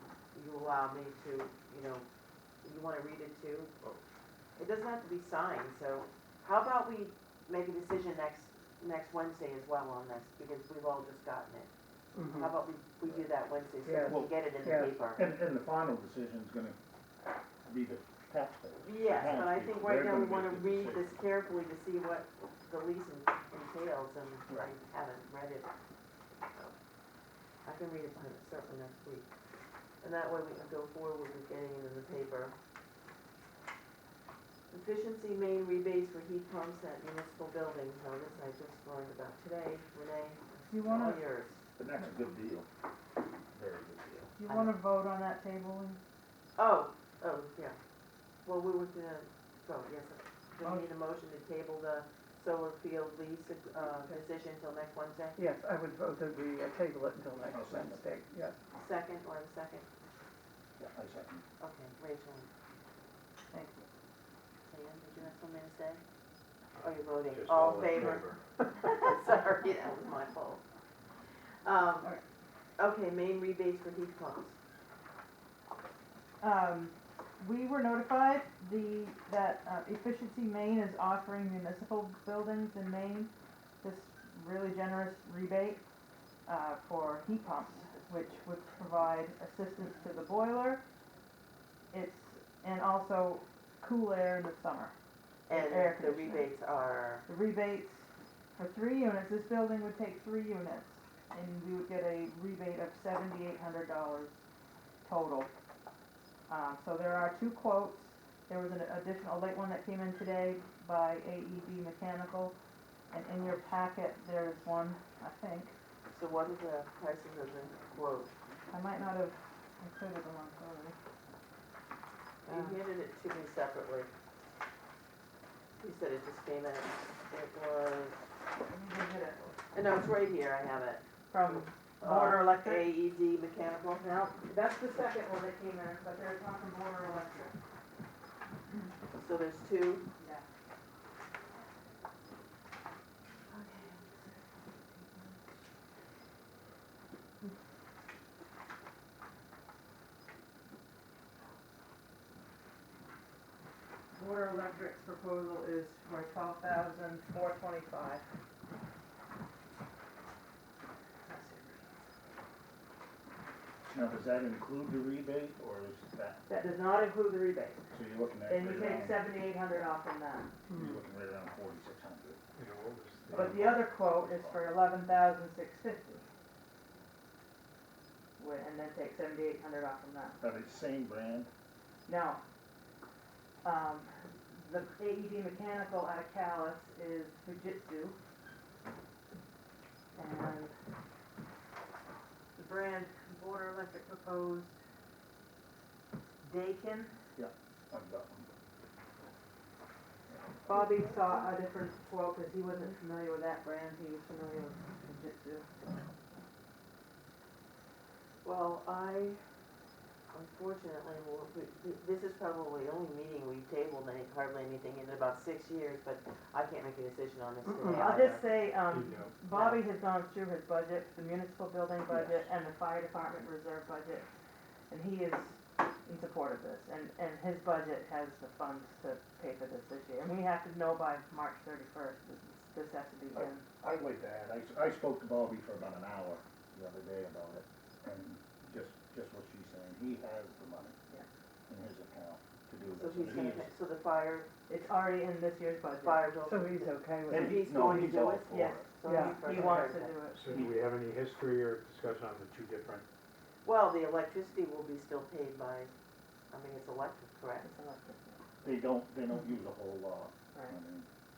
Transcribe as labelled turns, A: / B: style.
A: you allow me to, you know, you wanna read it too?
B: Oh.
A: It doesn't have to be signed, so how about we make a decision next, next Wednesday as well on this, because we've all just gotten it.
C: Mm-hmm.
A: How about we, we do that Wednesday, so
D: Hmm. Yeah.
A: that we get it in
D: Yeah.
A: the paper?
D: And, and the final decision's gonna be the taxpayers.
A: Yes, but I think right now we
D: They're gonna
A: wanna
D: make the
A: read
D: decision.
A: this carefully to see what the lease en- entails, and I
D: Right.
A: haven't read it. so. I can read it by myself for next week, and that way we can go forward with getting it in the paper. Efficiency main rebates for heat pumps at municipal buildings, now this I just learned about today, Renee,
E: You
A: it's
E: wanna-
A: all yours.
D: But that's a good deal, very good deal.
E: Do you wanna vote on that table? and-
A: Oh, oh, yeah. Well, we were gonna, so, yes, do we need a motion to table the solar field lease, uh, decision till next Wednesday?
C: Yes, I would vote that we uh, table it until
D: I'll
E: Oh,
C: next
D: second.
C: Wednesday, yes.
A: Second, or a second?
D: Yeah, I second.
A: Okay, Rachel,
E: Thank you.
A: Sam, did you have something to say? Oh, you're voting,
B: Just
A: all in
B: in
A: favor? Sorry, that was my fault. Um,
E: Alright.
A: okay, main rebates for heat pumps.
E: Um, we were notified the, that uh, Efficiency Maine is offering municipal buildings in Maine this really generous rebate, uh, for heat pumps, which would provide assistance to the boiler. It's, and also cool air in the summer.
A: And
E: Air
A: the
E: conditioning.
A: rebates are,
E: The rebates for three units, this building would take three units, and we would get a rebate of seventy-eight hundred dollars total. Uh, so there are two quotes, there was an additional, late one that came in today by AED Mechanical, and in your packet, there's one, I think,
A: so what are the prices of the quote?
E: I might not have included them on Friday. Um,
A: You handed it to me separately. You said it just came in, it was,
E: Let me go get it.
A: and no, it's right here, I have it.
E: From
A: Uh,
E: Border Electric?
A: AED mechanical,
E: No, that's the second one that came in, but there's one from Border Electric.
A: so there's two.
E: Yeah. Water Electric's proposal is for twelve thousand four twenty-five.
D: Now, does that include the rebate, or is that,
E: That does not include the rebate,
D: so you're looking at
E: and
D: right
E: you take
D: around,
E: seventy-eight hundred off from that.
D: you're looking right around forty-six hundred.
E: But the other quote is for eleven thousand six fifty. And then take seventy-eight hundred off from that.
D: Are they same brand?
E: Now, um, the AED mechanical out of Callis is Fujitsu. And the brand Border Electric proposed Dakin.
D: I've got one.
E: Bobby saw a different quote because he wasn't familiar with that brand, he was familiar with Fujitsu.
A: Well, I unfortunately, will- th- th- this is probably the only meeting we've tabled any, hardly anything in about six years, but I can't make a decision on this today
C: Mm-mm.
E: I'll
A: either.
E: just say, um, Bobby has gone through his budget, the municipal building budget and the fire department reserve budget. And he is in support of this and, and his budget has the funds to pay for this this year. And we have to know by March thirty-first, this, is- this has to be in.
D: I'd like to add, I, s- I spoke to Bobby for about an hour the other day about it, and just, just what she's saying, he has the money
E: Yeah.
D: in his account to do
A: So
D: this.
A: he's
D: and
A: gonna,
D: he is-
A: pay- so the fire,
E: It's already in this year's budget.
A: fire's
C: So
A: over.
C: he's okay with
D: and
C: it?
D: he-
A: he's
D: no,
A: going to do
D: all
A: it?
D: for
E: Yes.
A: So
C: Yeah.
A: he's
E: He
A: gonna
E: wants
A: hurt
E: to
A: that.
E: do it.
F: So do we have any history or discussion on the two different,
A: Well, the electricity will be still paid by, I mean, it's electric, correct?
E: It's electric, yeah.
D: They don't, they don't use a whole lot, I
E: right,
D: mean,